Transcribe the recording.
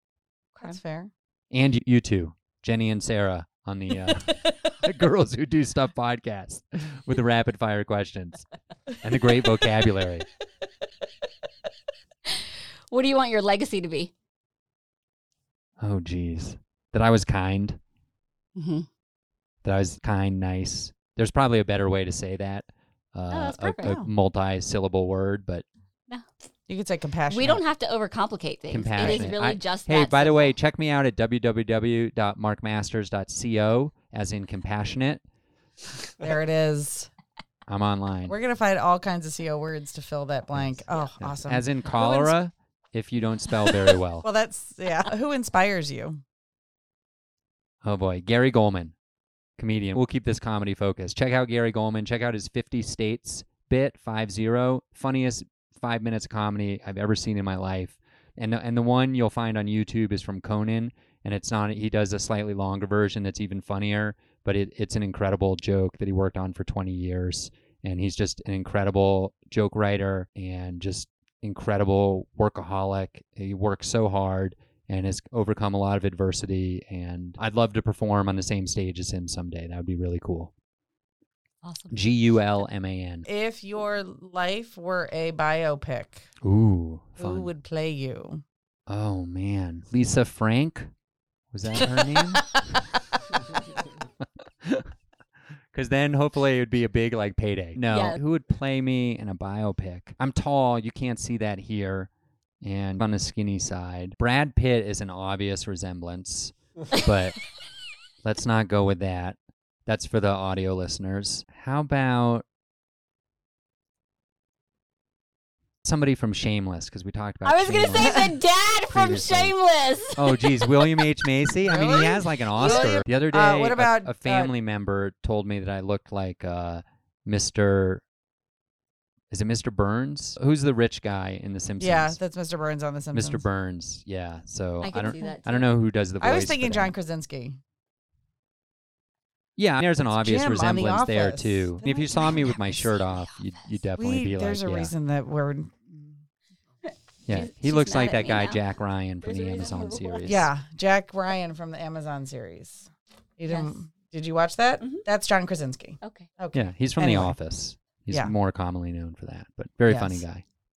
That's fair. and you, you two Jenny and Sarah on the uh, the girls who do stuff podcast with the rapid fire questions and the great vocabulary What do you want your legacy to be? oh geez that I was kind Mm-hmm. that I was kind, nice. There's probably a better way to say that. Uh, Oh, that's a- perfect. A, Yeah. multi-syllable word, but No. You could say compassion. We don't have to overcomplicate things. It is Compassionate. really I- just hey, that by the way, simple. check me out at www.markmasters.co, as in compassionate. There it is. I'm online. We're gonna find all kinds of CO words to fill that blank. Oh, Yeah. awesome. As in cholera, if you don't spell very well. well, that's yeah. Who inspires you? Oh boy, Gary Goldman, comedian. We'll keep this comedy focused. Check out Gary Goldman. Check out his 50 states bit, 50, funniest five minutes of comedy I've ever seen in my life. And the- and the one you'll find on YouTube is from Conan, and it's not. He does a slightly longer version that's even funnier, but it, it's an incredible joke that he worked on for 20 years, and he's just an incredible joke writer and just incredible workaholic. He works so hard and has overcome a lot of adversity. And I'd love to perform on the same stage as him someday. That would be really cool. Awesome. G U L M A N. If your life were a biopic, Ooh, who fun. would play you? oh man, Lisa Frank was that her name? Because then hopefully it would be a big like payday. No, Yeah. who would play me in a biopic? I'm tall. You can't see that here. And on the skinny side, Brad Pitt is an obvious resemblance, but let's not go with that. That's for the audio listeners. How about somebody from Shameless? Because we talked about. I was gonna Shameless. say the dad from Previously. Shameless. Oh geez, William H Macy. I mean, he Really? has like an Oscar. William- the other day, Uh, what a- about, a, uh, family member told me that I looked like uh, Mr. Is it Mr. Burns? Who's the rich guy in The Simpsons? Yeah, that's Mr. Burns on The Simpsons. Mr. Burns. Yeah. So I I, can don't. see that. I don't know who does the voice. I was for thinking that. John Krasinski. Yeah, there's an It's obvious Jim on The resemblance there Office. too. Didn't if you I saw tell me you with I've my never shirt seen The off, you'd, Office? you'd definitely We- be like, there's a yeah, reason that we're. yeah. She's- he she's looks mad like at that me guy now. Jack Ryan from There's a the Amazon reason we're- series. Yeah, Jack Ryan from the Amazon series. You didn't? Yes. Did you watch that? Mhm. That's John Krasinski. Okay. Okay. Yeah, he's from Anyway. The Office. He's Yeah. more commonly known for that, but very funny Yes. guy.